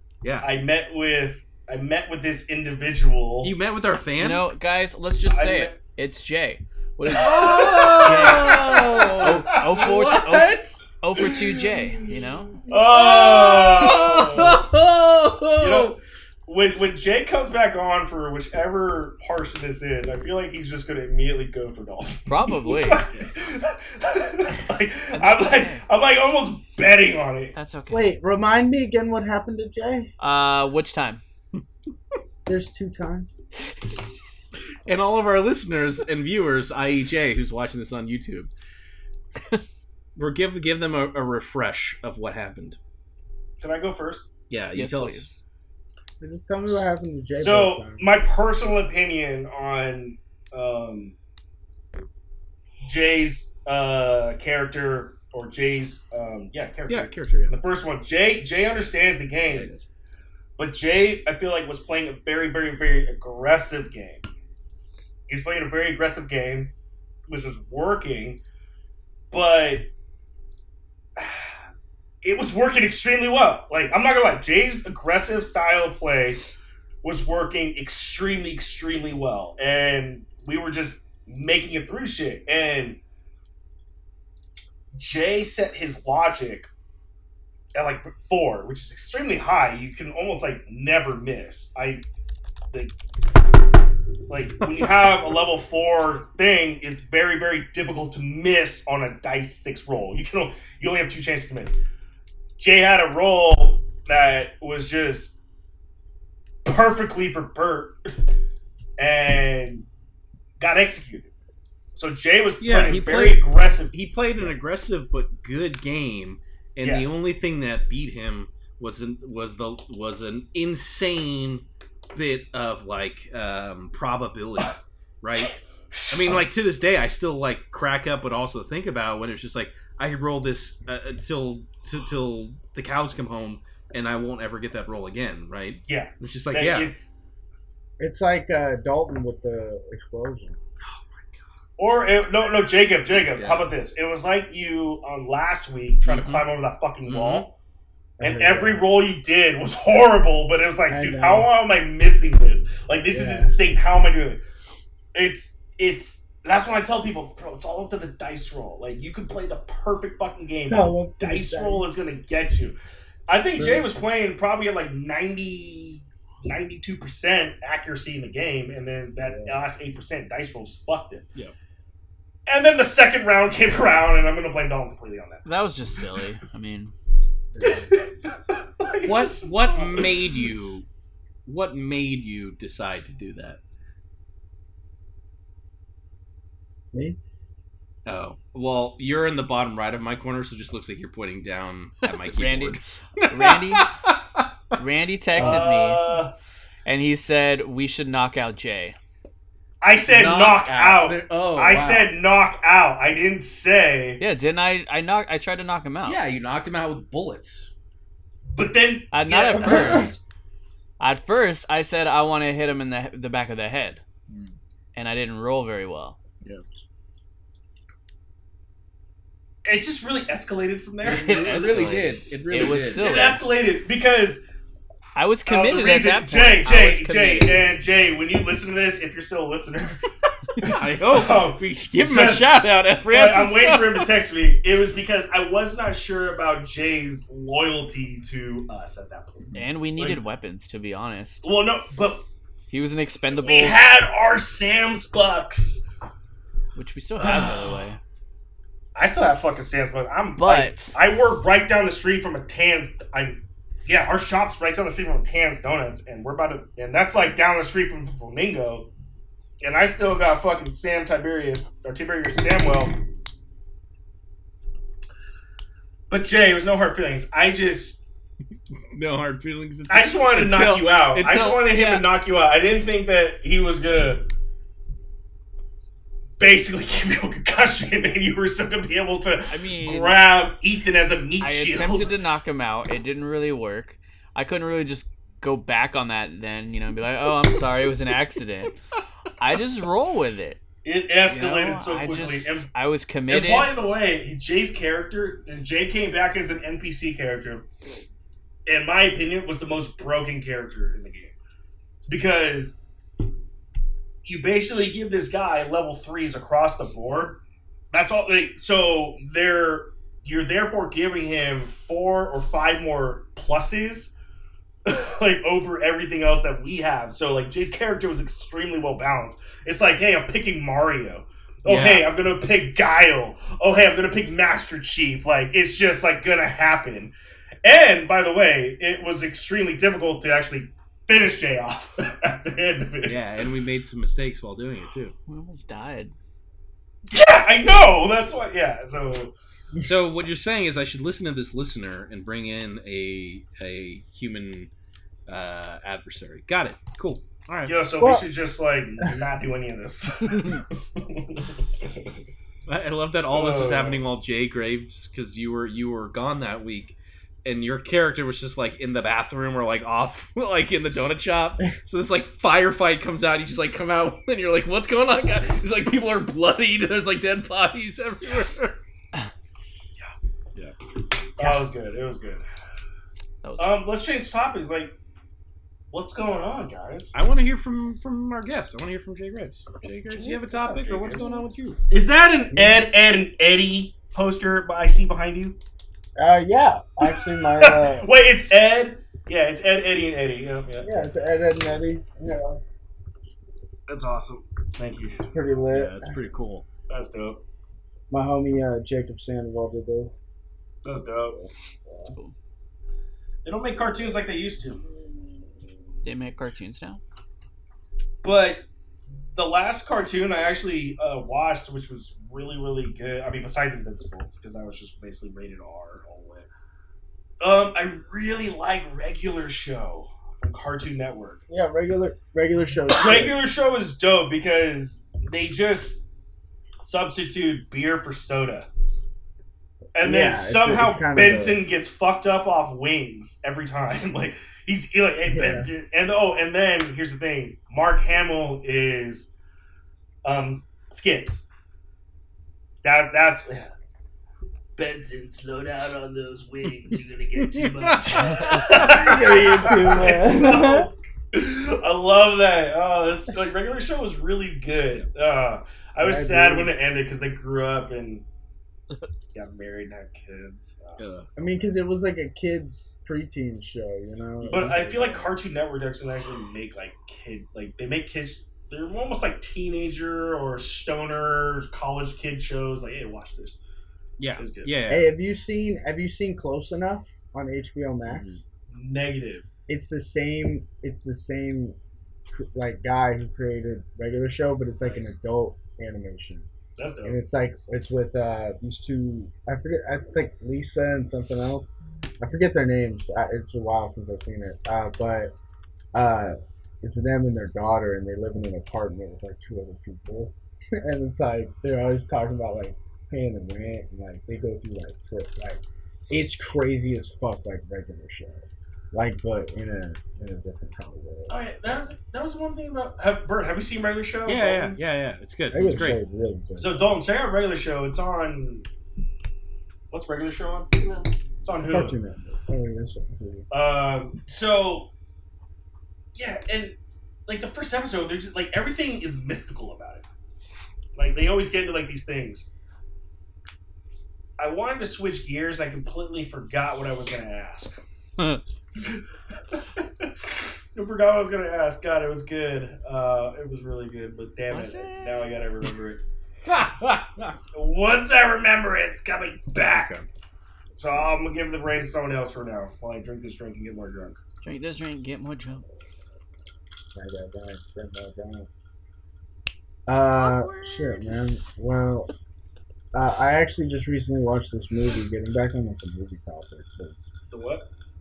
Yeah, I met with I met with this individual. you met with our fan. You know, guys, let's just I say met- it. It's Jay. What is Oh! Oh, oh, for, oh, What? oh for two J, you know? oh. You know, when when Jay comes back on for whichever portion this is, I feel like he's just going to immediately go for Dolphin. Probably. like, I'm like I'm like almost betting on it. That's okay. Wait, remind me again what happened to Jay? Uh, which time? There's two times. and all of our listeners and viewers, IEJ, who's watching this on YouTube, we're give give them a, a refresh of what happened. Can I go first? Yeah, you Yes, tell us. please. Just tell me what happened to Jay. both So times. my personal opinion on um, Jay's uh, character or Jay's um, yeah character. Yeah, character. The first one, Jay. Jay understands the Yeah. game. But Jay, I feel like, was playing a very, very, very aggressive game. He's playing a very aggressive game, which was working, but it was working extremely well. Like, I'm not gonna lie, Jay's aggressive style of play was working extremely, extremely well. And we were just making it through shit. And Jay set his logic at like four, which is extremely high. You can almost like never miss. I like like when you have a level four thing, it's very very difficult to miss on a dice six roll. You can o- you only have two chances to miss. Jay had a roll that was just perfectly for Bert and got executed. So Jay was Yeah, playing he very played- aggressive. He played an aggressive but good game, and Yeah. the only thing that beat him was an, was the was an insane bit of like um, probability, right? I mean, like to this day, I still like crack up, but also think about when it's just like I could roll this uh, until t- till the cows come home, and I won't ever get that roll again, right? Yeah. It's just like that yeah, it's it's like uh, Dalton with the explosion. Or it, no, no, Jacob, Jacob. Yeah. How about this? It was like you on last week trying Mhm. to climb over that fucking Mhm. wall, I and heard that. every roll you did was horrible. But it was like, I dude, know. how am I missing this? Like, this is Yeah. insane. How am I doing it? It's it's. That's when I tell people, bro, it's all up to the dice roll. Like, you can play the perfect fucking game. So, what did dice he say? roll is going to get you. I think Sure. Jay was playing probably at like 90, 92% accuracy in the game, and then that Yeah. last 8% dice roll just fucked it. Yeah. And then the second round came around, and I'm going to blame Dalton completely on that. That was just silly. I mean, Like, what it's just what so- made you what made you decide to do that Me? oh well you're in the bottom right of my corner so it just looks like you're pointing down at my Randy, keyboard Randy, Randy texted me Uh, and he said we should knock out Jay. I said knock, out. There- oh I wow. said knock out. I didn't say. Yeah, didn't I? I knock. I tried to knock him out. yeah you knocked him out with bullets But then. Uh, not at first. At first, I said I want to hit him in the the back of the head, Mm. and I didn't roll very well. It just really escalated from there. It really did. it really It was did. It escalated because I was Uh, the committed at reason- that point. Jay, I was Jay, Jay, committed. and Jay, when you listen to this, if you're still a listener, i Oh, hope uh, um, we should give him a Just- shout out every but episode I'm waiting for him to text me. It was because I was not sure about Jay's loyalty to us at that point. And we needed weapons, to be honest. Well, no, but He was an expendable, we had our Sam's Bucks. which we still have, by the way. I still have fucking Sam's Bucks. I'm like, But I work right down the street from a Tan's. I'm yeah, our shop's right down the street from Tan's Donuts, and we're about to, and that's like down the street from Flamingo. And I still got fucking Sam Tiberius or Tiberius Samwell. But Jay, it was no hard feelings. I just no hard feelings. I just wanted to knock Until- you out. I just until- wanted him yeah. to knock you out. I didn't think that he was gonna basically give you a concussion and you were still gonna be able to I mean, grab Ethan as a meat I shield. attempted to knock him out. It didn't really work. I couldn't really just go back on that then, you know, and be like, "Oh, I'm sorry, it was an accident." I just roll with it. It you know? escalated so I quickly. just- and, I was and committed. by the way, Jay's character and Jay came back as an NPC character. In my opinion, was the most broken character in the game because you basically give this guy level threes across the board. That's all. Like, so they're you're therefore giving him four or five more pluses, like over everything else that we have. So like Jay's character was extremely well balanced. It's like, hey, I'm picking Mario. Oh Yeah. hey, I'm gonna pick Guile. Oh hey, I'm gonna pick Master Chief. Like it's just like gonna happen. And by the way, it was extremely difficult to actually finish Jay off at the end of it. Yeah, and we made some mistakes while doing it too. We almost died. Yeah, I know. That's what. Yeah. So So what you're saying is I should listen to this listener and bring in a a human uh, adversary. Got it. Cool. All right. yo, so Well- we should just like not do any of this. I I love that all this was Oh. happening while Jay Graves, because you were you were gone that week, and your character was just like in the bathroom or like off, like in the donut shop. So this like firefight comes out. You just like come out and you're like, "What's going on?" Guys? It's like people are bloodied. There's like dead bodies everywhere. Oh, it was good. It was good. That was Um, let's change topics. Like, what's going on, guys? I want to hear from from our guests. I want to hear from Jay Graves. Jay Graves, do you have a What's up, topic Jay or what's Graves? going on with you? Is that an Ed, Ed, and Eddie poster I see behind you? Uh, yeah, actually, my uh, Wait, it's Ed. Yeah, it's Ed, Eddie, and Eddie. Yeah, yeah. yeah, it's Ed, Ed and Eddie. Yeah, That's awesome. Thank you. it's pretty lit. that's pretty cool. That's dope. My homie uh, Jacob Sandoval did this. That's dope. cool. They don't make cartoons like they used to. They make cartoons now. But the last cartoon I actually uh, watched, which was really, really good. I mean, besides Invincible, because I was just basically rated R all the way. Um, I really like Regular Show from Cartoon Network. Yeah, regular regular show. Regular Show is dope because they just substitute beer for soda. And Yeah, then it's- somehow it's kind of Benson gets fucked up off wings every time. Like he's he like, hey Yeah. Benson, and oh, and then here's the thing: Mark Hamill is um skips. That that's Benson. Slow down on those wings. You're gonna get too much. You're gonna get too much. It's so- I love that. Oh, this like regular show was really good. Uh, I was I sad agree. when it ended because I grew up and got married and had kids. Uh, I mean, because it was like a kids preteen show, you know. It But was I feel like Cartoon Network doesn't actually make like kid like they make kids they're almost like teenager or stoner college kid shows like hey watch this Yeah, It's good. yeah. Hey, have you seen Have you seen Close Enough on HBO Max? negative It's the same. It's the same, cr- like guy who created regular show, but it's like an Nice. adult animation, that's and dope it's like it's with uh these two. I forget. It's like Lisa and something else. I forget their names. I, it's been a while since I've seen it. Uh, but uh, it's them and their daughter, and they live in an apartment with like two other people, and it's like they're always talking about like paying the rent, and like they go through like for like it's crazy as fuck like regular show, like but in a in a different kind of world. oh yeah that was, that was one thing about have, Bert have you seen regular show Yeah, yeah, yeah, yeah. It's good. It's Regular show great. is really good. So Dalton, check out regular show. It's on. What's regular show on? It's on Hulu. Cartoon Network. Oh, yeah, that's what I'm doing. Um, so yeah, and like the first episode, there's just, like everything is mystical about it. Like they always get into like these things. I wanted to switch gears. I completely forgot what I was gonna ask. I forgot what I was gonna ask. God, it was good. Uh, it was really good, but damn Was it, it? now I gotta remember it. Once I remember it, it's coming back. So I'm gonna give the brain to someone else for now while I drink this drink and get more drunk. Drink this drink, get more drunk. Write that down. Write that down. Uh, shit, man. Well, uh, I actually just recently watched this movie. Getting back on like the movie topic, because The what?